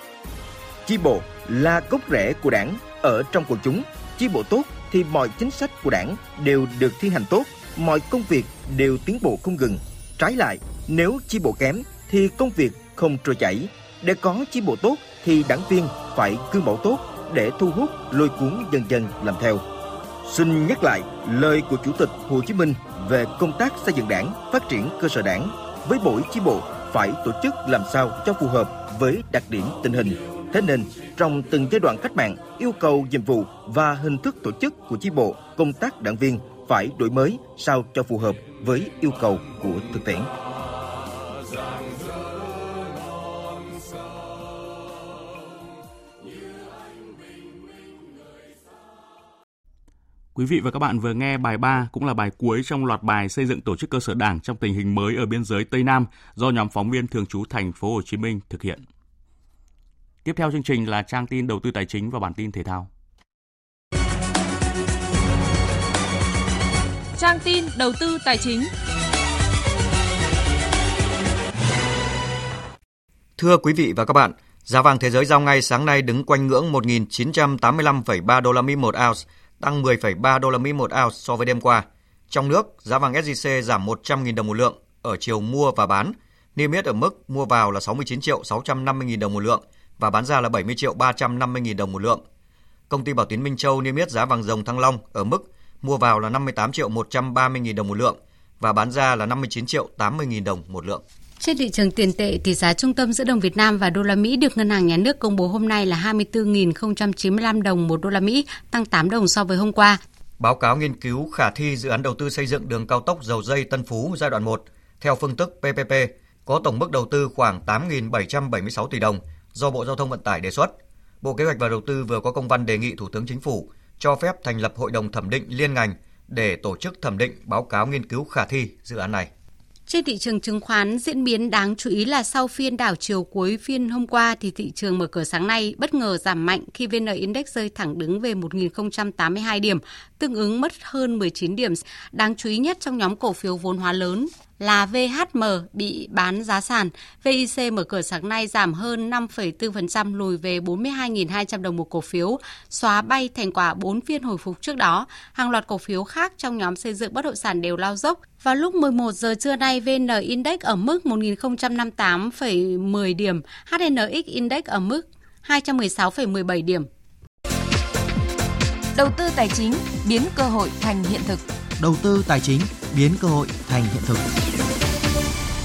Chi bộ là gốc rễ của đảng ở trong quần chúng. Chi bộ tốt thì mọi chính sách của đảng đều được thi hành tốt, mọi công việc đều tiến bộ không ngừng. Trái lại, nếu chi bộ kém thì công việc không trôi chảy. Để có chi bộ tốt thì đảng viên phải gương mẫu tốt để thu hút lôi cuốn dân dân làm theo. Xin nhắc lại lời của Chủ tịch Hồ Chí Minh về công tác xây dựng đảng, phát triển cơ sở đảng với mỗi chi bộ phải tổ chức làm sao cho phù hợp với đặc điểm tình hình. Thế nên, trong từng giai đoạn cách mạng, yêu cầu nhiệm vụ và hình thức tổ chức của chi bộ, công tác đảng viên phải đổi mới sao cho phù hợp với yêu cầu của thực tiễn. Quý vị và các bạn vừa nghe bài 3 cũng là bài cuối trong loạt bài xây dựng tổ chức cơ sở Đảng trong tình hình mới ở biên giới Tây Nam do nhóm phóng viên thường trú thành phố Hồ Chí Minh thực hiện. Tiếp theo chương trình là trang tin đầu tư tài chính và bản tin thể thao. Trang tin đầu tư tài chính. Thưa quý vị và các bạn, giá vàng thế giới giao ngay sáng nay đứng quanh ngưỡng 1.985,3 đô la Mỹ một ounce, tăng 10,3 đô la Mỹ một ounce so với đêm qua. Trong nước, giá vàng SJC giảm 100.000 đồng một lượng ở chiều mua và bán, niêm yết ở mức mua vào là 69 triệu 650.000 đồng một lượng và bán ra là 70 triệu 350.000 đồng một lượng. Công ty Bảo Tín Minh Châu niêm yết giá vàng rồng Thăng Long ở mức mua vào là 58 triệu 130.000 đồng một lượng và bán ra là 59 triệu 80.000 đồng một lượng. Trên thị trường tiền tệ, tỷ giá trung tâm giữa đồng Việt Nam và đô la Mỹ được Ngân hàng Nhà nước công bố hôm nay là 24.095 đồng một đô la Mỹ, tăng 8 đồng so với hôm qua. Báo cáo nghiên cứu khả thi dự án đầu tư xây dựng đường cao tốc dầu dây Tân Phú giai đoạn 1 theo phương thức PPP có tổng mức đầu tư khoảng 8.776 tỷ đồng do Bộ Giao thông Vận tải đề xuất. Bộ Kế hoạch và Đầu tư vừa có công văn đề nghị Thủ tướng Chính phủ cho phép thành lập hội đồng thẩm định liên ngành để tổ chức thẩm định báo cáo nghiên cứu khả thi dự án này. Trên thị trường chứng khoán, diễn biến đáng chú ý là sau phiên đảo chiều cuối phiên hôm qua thì thị trường mở cửa sáng nay bất ngờ giảm mạnh khi VN Index rơi thẳng đứng về 1.082 điểm, tương ứng mất hơn 19 điểm. Đáng chú ý nhất trong nhóm cổ phiếu vốn hóa lớn là VHM bị bán giá sàn. VIC mở cửa sáng nay giảm hơn 5,4% lùi về 42.200 đồng một cổ phiếu, xóa bay thành quả 4 phiên hồi phục trước đó. Hàng loạt cổ phiếu khác trong nhóm xây dựng bất động sản đều lao dốc. Vào lúc 11 giờ trưa nay, VN Index ở mức 1058,10 điểm, HNX Index ở mức 216,17 điểm. Đầu tư tài chính biến cơ hội thành hiện thực. Đầu tư tài chính biến cơ hội thành hiện thực.